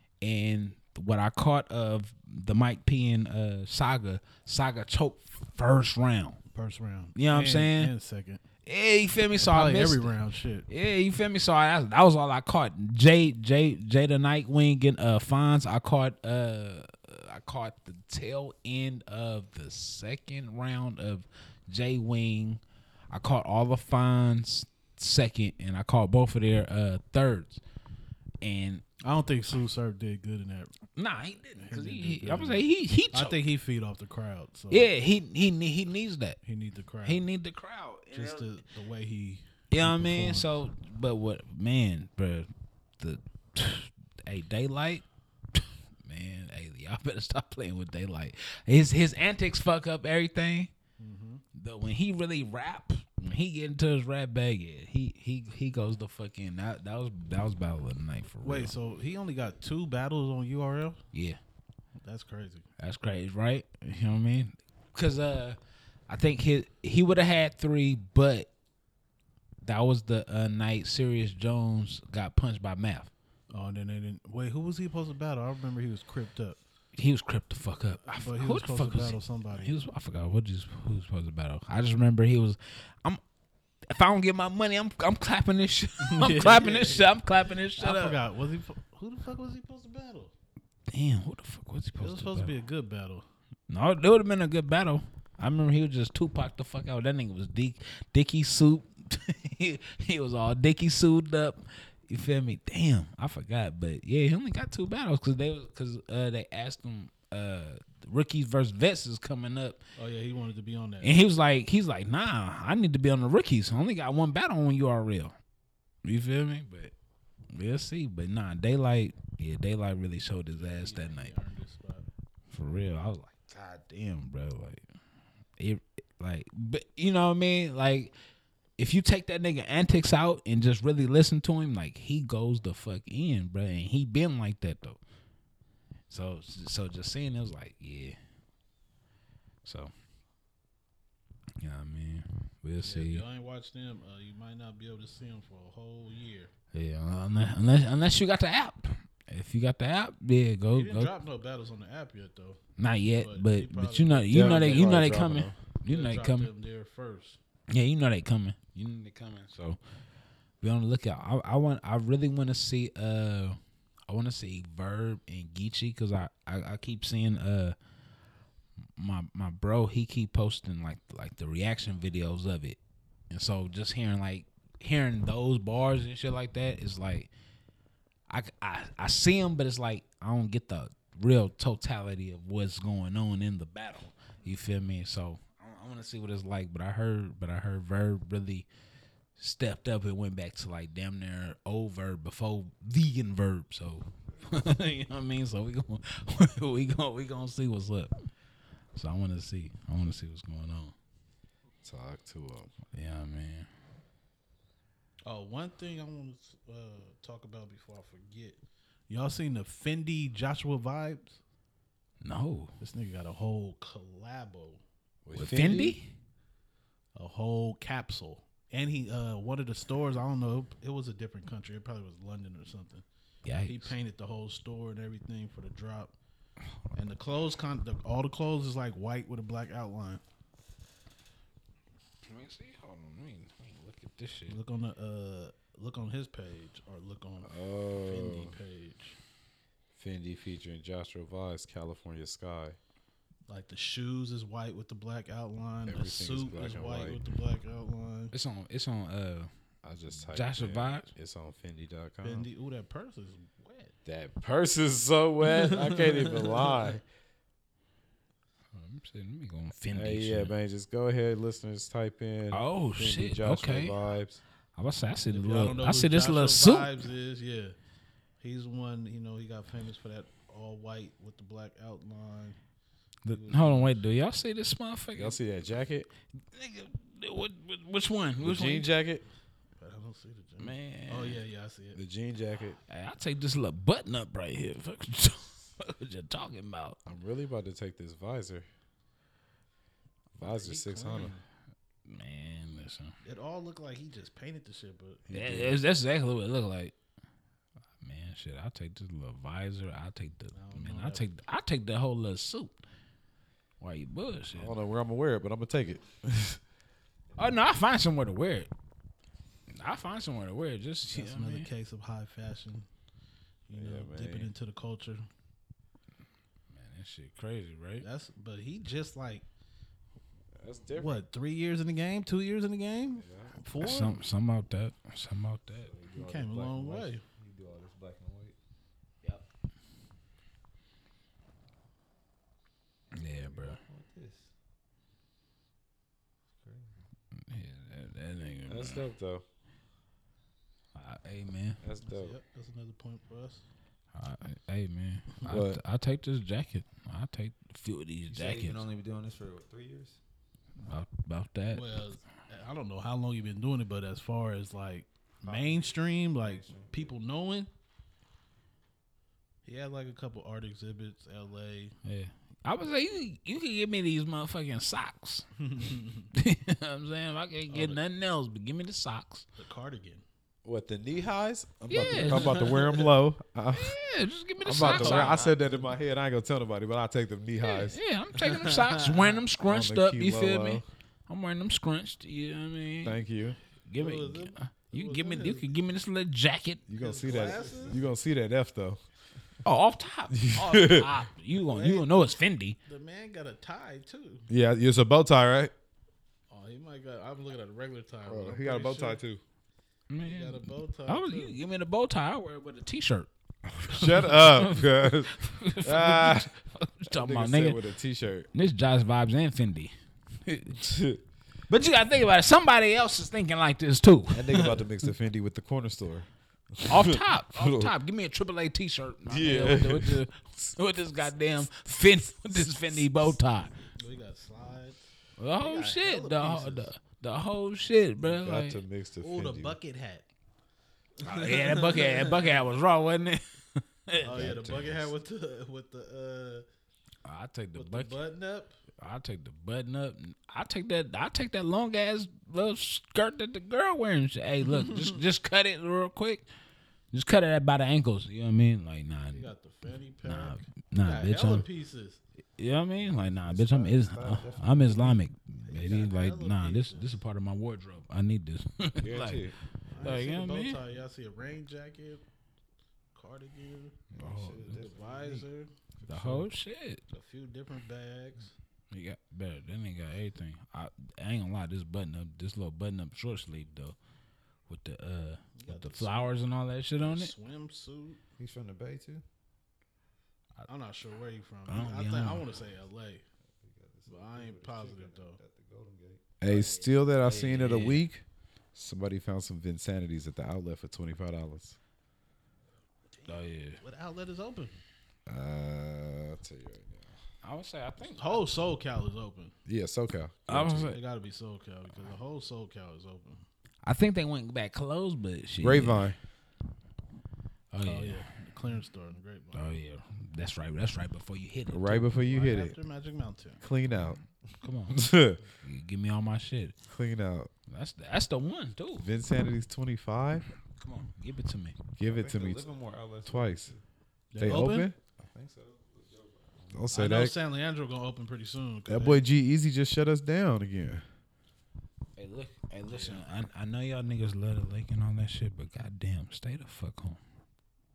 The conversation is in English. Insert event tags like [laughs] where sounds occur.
and what I caught of the Mike P and uh saga, saga choked first round. First round. You know what I'm And- saying? And second. Yeah, you feel me? So I Probably missed every it. round shit. Yeah, you feel me? So I, that was all I caught. Jay Jay Jay the Nightwing and uh Fonz. I caught uh I caught the tail end of the second round of Jay Wing. I caught all the Fonz second and I caught both of their uh thirds. And I don't think Sue Surf did good in that. nah, he didn't. Cause he, he, I was like he he. I choked. think he feed off the crowd. So yeah, he he ne- he needs that. he need the crowd. He need the crowd. And just it- the, the way he. You know what I mean? So, but what, man, bro, the [sighs] hey daylight, [sighs] man, hey, y'all better stop playing with daylight. His his antics fuck up everything. the when he really rap, when he get into his rap bag, yeah, he he he goes the fucking that that was that was battle of the night for real. Wait, so he only got two battles on URL? Yeah. That's crazy. That's crazy, right? You know what I mean? Because uh, I think he he would have had three, but that was the uh, night Sirius Jones got punched by Math. Oh, and then they didn't. Wait, who was he supposed to battle? I remember he was cripped up. He was cripped the fuck up. I But f- he who was the supposed fuck to was battle he? somebody. He was. I forgot what just who was supposed to battle. I just remember he was. I'm. If I don't get my money, I'm I'm clapping this shit. [laughs] I'm [laughs] Yeah. clapping this shit. I'm clapping this shit I up. forgot. Was he? Who the fuck was he supposed to battle? Damn, who the fuck was he It supposed, was supposed to be a good battle. No, that would have been a good battle. I remember he was just Tupac the fuck out. That nigga was Dick Dicky soup. [laughs] he, he was all Dicky suited up. You feel me? Damn, I forgot. But yeah, he only got two battles because they because uh, they asked him uh, rookies versus vets is coming up, Oh yeah, he wanted to be on that. and he was like he's like nah, I need to be on the rookies. I only got one battle on URL. You feel me? But we'll see. But nah, daylight yeah, daylight really showed his ass that night. For real, I was like, God damn, bro, like, it, like, but you know what I mean? Like, if you take that nigga antics out and just really listen to him, like, he goes the fuck in, bro, and he been like that though. So, so just seeing it was like, yeah. So, yeah, I mean, we'll If see. y'all ain't watched them, uh, you might not be able to see him for a whole year. Yeah, unless, unless unless you got the app. If you got the app, yeah, go He didn't go. drop no battles on the app yet though. Not yet, but he but but probably- you know you Yeah, know they they you know probably they dropping coming. them. You know they dropped coming. him there first. Yeah, you know they coming. You know they coming. So be on the lookout. I, I want. I really want to see. Uh, I want to see Verb and Geechee because I, I I keep seeing uh my my bro he keep posting like like the reaction videos of it, and so just hearing like hearing those bars and shit like that is like I I I see them, but it's like I don't get the real totality of what's going on in the battle. You feel me? So I, I want to see what it's like. But I heard, but I heard Verb really stepped up and went back to like damn near old verb before vegan verb. So [laughs] you know what I mean. So we going [laughs] we going we going to see what's up. So I want to see. I want to see what's going on. Talk to him. Yeah, man. Oh, one thing I want to uh, talk about before I forget. Y'all seen the Fendi Joshua vibes? No, This nigga got a whole collabo, with Fendi. a whole capsule, and he uh one of the stores. I don't know. It was a different country. It probably was London or something. Yeah, He painted the whole store and everything for the drop. And the clothes, con- the, all the clothes is like white with a black outline. Let me see. Hold on. Let me, look at this shit. Look on the uh, look on his page or look on Fendi Oh. page. Fendi featuring Joshua Vibes, California Sky. Like the shoes is white with the black outline. Everything the is suit black is, and white white. with the black outline. It's on. It's on. Uh, I just typed Joshua in- Vibes? It's on Fendi.com. Fendi, ooh, that purse is wet. That purse is so wet. I [laughs] can't even lie. let me see. Let me go on Fendi. Hey, yeah, shit. man. Just go ahead, listeners. Type in. Oh, Fendi shit, Joshua okay. Vibes. I was say, I see the Y'all don't little. know I who see this Joshua little suit. Vibes is yeah. He's one. You know, he got famous for that all white with the black outline. The- hold on, wait. Do y'all see this motherfucker? Y'all see that jacket? Nigga, what, what- which one? The Which jean one? jacket. I don't see the gym. Man, Oh yeah, yeah, I see it. The jean jacket. Hey, I take this little button up right here. [laughs] Fuck you- what you [laughs] talking about? I'm really about to take this visor. Visor six hundred. Man, listen. It all looked like he just painted the shit, but That- that's, that's exactly what it looked like. Man, shit. I take this little visor. I take the man. I take I take the whole little suit. Why you bullshit? I Oh. don't know where I'm gonna wear it, but I'm gonna take it. Oh no, I find somewhere to wear it. I find somewhere to wear it. Just you that's know what I another mean? case of high fashion. You know, man. dipping into the culture. man, that shit crazy, right? That's but he just like That's different. what three years in the game, two years in the game, four. Some some out that. Some out that. He came a long way. You do all this black and white. Yeah, bro. What this? Yeah, that, that nigga. That's Mm. man. dope though. I- Hey man. That's dope. Yep, that's another point for us. I, hey man, I, What? I take this jacket. I take a few of these You said you've jackets. been only been doing this for what, three years. about, about that. Well, I don't know how long you've been doing it, but as far as like mainstream, like people knowing, he had like a couple art exhibits, L.A. Yeah. I was like, you, you can give me these motherfucking [laughs] socks. [laughs] you know what I'm saying? If I can't get nothing else, but give me the socks. The cardigan. What the knee highs? I'm about, Yeah. to, I'm about to [laughs] wear them low. I'm Yeah, just give me the about socks. to wear. I I'm- said that in my head. I ain't gonna tell nobody, but I take them knee highs. Yeah, I'm taking them socks, wearing them scrunched On the up. You feel Q-Lo-Lo. me? I'm wearing them scrunched. You know what I mean? Thank you. give me, was it? you What give me, was you it? can give me this little jacket. You gonna see that? You gonna see that F though? Oh, off top, [laughs] off top. You gonna, you gonna know it's Fendi. The man got a tie too. Yeah, it's a bow tie, right? Oh, he might got. I'm looking at a regular tie. but Oh, I'm he got a pretty bow tie sure too. He got a bow tie. I was, too. you give me the bow tie. I wear it with a t-shirt. [laughs] Shut up, cuz. Ah, Just talking nigga about said nigga. with a t-shirt. [laughs] This Josh vibes and Fendi. But you gotta think about it. Somebody else is thinking like this too. That nigga about to mix the Fendi with the corner store. [laughs] off top, off top. Give me a AAA T-shirt. my Yeah. man, with, the- with the- with this goddamn fin, with this Fendi [laughs] bow tie. We got slides. The whole shit, hella the, whole- the the whole shit, bro. [laughs] Got Like, to mix the Oh, Fendi. the with- bucket hat. yeah, that bucket, that bucket hat was raw, wasn't [laughs] it? Oh yeah, the bucket hat with the with the I take the uh the bucket. button up. I take the button up. I take that. I take that long ass little skirt that the girl wearing. Shit. Hey, [laughs] look, just just cut it real quick. Just cut it at by the ankles. You know what I mean? Like You nah, got the fanny pack. nah, you nah, got bitch. hella I'm, pieces. You know what I mean? Like, nah, bitch, I'm is, uh, I'm Islamic, baby. Like, nah, this this is part of my wardrobe. I need this. [laughs] like, Guaranteed. like, you know what I The bow mean? tie. Y'all see a rain jacket, cardigan, Oh, the visor, The whole shit. a few different [laughs] bags. You got better. That nigga got everything. I, I ain't gonna lie. This button up, this little button up short sleeve though, with the uh, with the flowers and all that shit on it. Swimsuit. He's from the Bay too. I'm not sure where you from. I don't I, be think I on. want to say L.A., but I ain't positive though. Hey, still that I seen it a week. Somebody found some Vinsanities at the outlet for twenty five dollars. Oh yeah. What outlet is open? Uh, I'll tell you right now. I would say I think. Whole SoCal is open. Yeah, SoCal. I would It say got to be SoCal because the whole SoCal is open. I think they went back closed, but shit. Grapevine. Oh yeah. Oh yeah, the clearance store in the Great Mall. Oh yeah. That's right. That's right. Before you hit it. Right before you hit it, [laughs] After Magic Mountain. clean out, [laughs] Come on. [laughs] Give me all my shit. clean out. That's that's the one too. Vinsanities twenty five. Come on, give it to me. Give it to me t- Livermore outlets. twice. They, They open? open? I think so. Don't I say know that. San Leandro gonna open pretty soon. 'cause That they- boy G Easy just shut us down again. Hey, look, hey, listen. I, I know y'all niggas love the lake and all that shit, but goddamn, stay the fuck home.